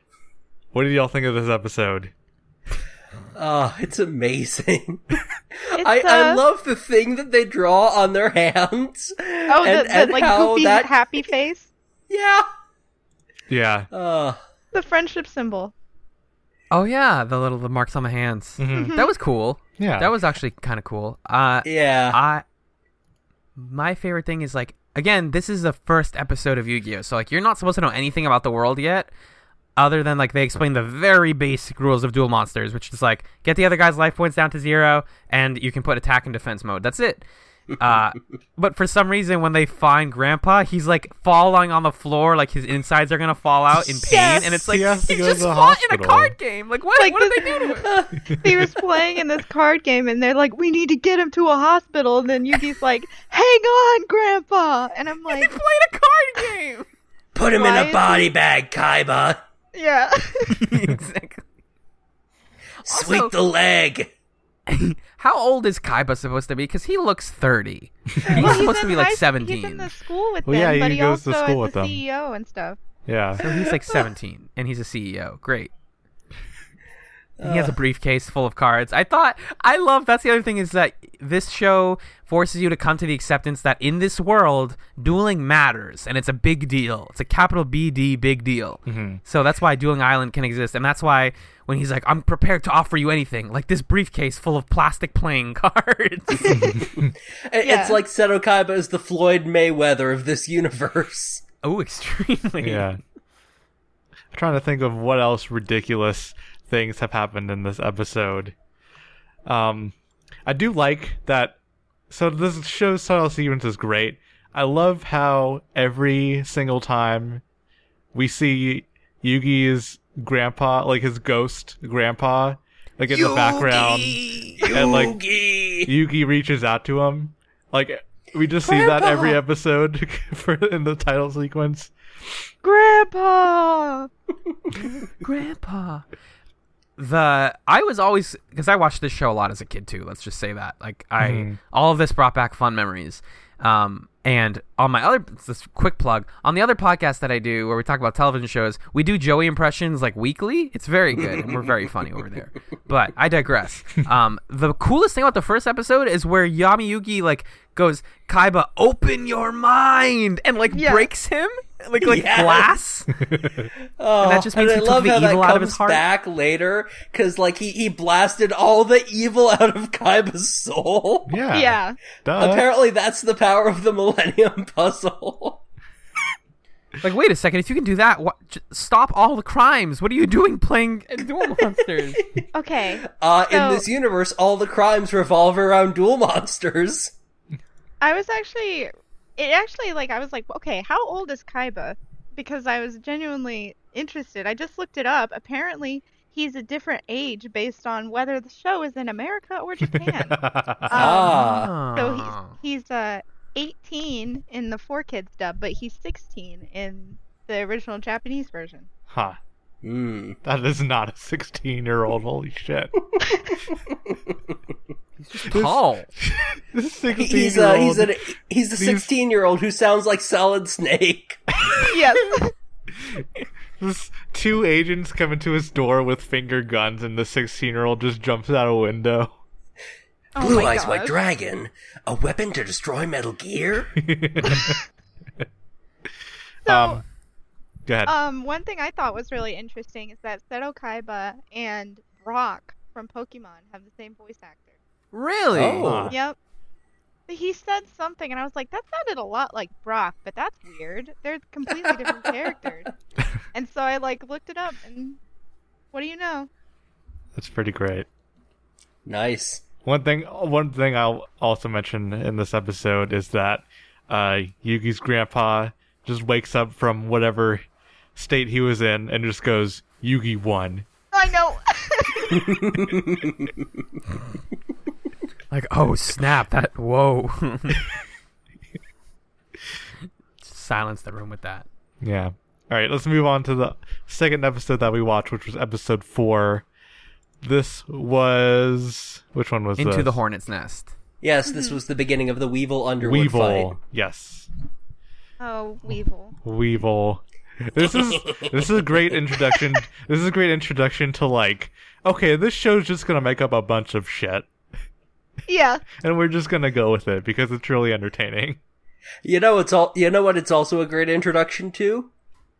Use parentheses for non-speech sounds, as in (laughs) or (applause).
What did y'all think of this episode? Oh, it's amazing. (laughs) It's, I, I uh, love the thing that they draw on their hands. Oh, and, the, the and like goofy that happy (laughs) face, yeah. Yeah. Uh, the friendship symbol. Oh yeah, the little the marks on the hands. Mhm. That was cool. Yeah. That was actually kind of cool. Uh, yeah. I my favorite thing is like again, this is the first episode of Yu-Gi-Oh, so like you're not supposed to know anything about the world yet, other than like they explain the very basic rules of Duel Monsters, which is like get the other guy's life points down to zero, and you can put attack and defense mode. That's it. Uh, but for some reason, when they find Grandpa, he's like falling on the floor, like his insides are gonna fall out in pain, Yes. and it's like He he just the fought in a card game. Like what? Like what did they do to him? (laughs) he was playing in this card game, and they're like, "We need to get him to a hospital." And then Yugi's like, "Hang on, Grandpa," and I'm like, "He played a card game. (laughs) Put him in a is body bag, Kaiba. "Yeah." (laughs) exactly. Sweep Also- the leg. (laughs) How old is Kaiba supposed to be? Because he looks 30. (laughs) He's Well, supposed to be like high- 17. He's in the school with Well, them, yeah, but he he goes to school is with the them. CEO and stuff. Yeah. So he's like (laughs) 17, and he's a CEO. Great. He has a briefcase full of cards. I thought I love that's the other thing is that this show forces you to come to the acceptance that in this world dueling matters and it's a big deal. It's a capital B D big deal. Mm-hmm. So that's why Dueling Island can exist and that's why when he's like I'm prepared to offer you anything like this briefcase full of plastic playing (laughs) cards. (laughs) I- Yeah. It's like Seto Kaiba is the Floyd Mayweather of this universe. oh, extremely. Yeah. I'm trying to think of what else ridiculous things have happened in this episode. Um, I do like that. So this show's title sequence is great. I love how every single time we see Yugi's grandpa, like his ghost grandpa, like in the background, and like Yugi! Yugi reaches out to him. Like we just see that every episode (laughs) for in the title sequence. Grandpa. (laughs) Grandpa. The I was always because I watched this show a lot as a kid too. Let's just say that. Like I Mhm. all of this brought back fun memories. Um, and on my other this quick plug on the other podcast that I do where we talk about television shows, we do Joey impressions like weekly. It's very good and we're very funny over there. But I digress. (laughs) Um, the coolest thing about the first episode is where Yami Yugi like goes Kaiba, open your mind, and like Yeah. breaks him like like Yes. glass. (laughs) Oh, that just means and he I took love the how that evil out of his comes heart. back later because like he he blasted all the evil (laughs) out of Kaiba's soul. Yeah. Yeah. Duh. Apparently, that's the power of the Millennium (laughs) Puzzle. Like, wait a second. If you can do that, what, j- stop all the crimes. What are you doing playing Duel Monsters? Okay. Uh, in this universe, all the crimes revolve around duel monsters. I was actually, it actually like I was like, okay, how old is Kaiba? Because I was genuinely interested. I just looked it up. Apparently, he's a different age based on whether the show is in America or Japan. (laughs) Ah. so he's he's uh 18 in the four kids dub, but he's 16 in the original Japanese version. huh. Hmm. That is not a 16 year old. Holy shit. (laughs) tall. This He- 16 He's year a old. he's a he's a sixteen year old who sounds like Solid Snake. (laughs) yes. This two agents come into his door with finger guns, and the 16 year old just jumps out a window. Oh Blue my Eyes White. Dragon, a weapon to destroy Metal Gear. (laughs) So, um, go ahead. Um, one thing I thought was really interesting is that Seto Kaiba and Brock from Pokemon have the same voice actor. Really? Oh. Yep. But He said something, and I was like, that sounded a lot like Brock, but that's weird. They're completely different (laughs) characters. And so I like looked it up, and what do you know? That's pretty great. Nice. One thing, one thing I'll also mention in this episode is that uh, Yugi's grandpa just wakes up from whatever state he was in and just goes, Yugi won. I know. Like, oh snap! That whoa. (laughs) Silence the room with that. Yeah. All right, let's move on to the second episode that we watched, which was episode four. This was which one was Into this? the hornet's nest. Yes, this was the beginning of the Weevil Underwood Weevil. fight. Yes, Oh, Weevil. Weevil. This is this is a great introduction. This is a great introduction to like, okay, this show's just gonna make up a bunch of shit, Yeah. and we're just gonna go with it because it's really entertaining. You know it's all you know what it's also a great introduction to?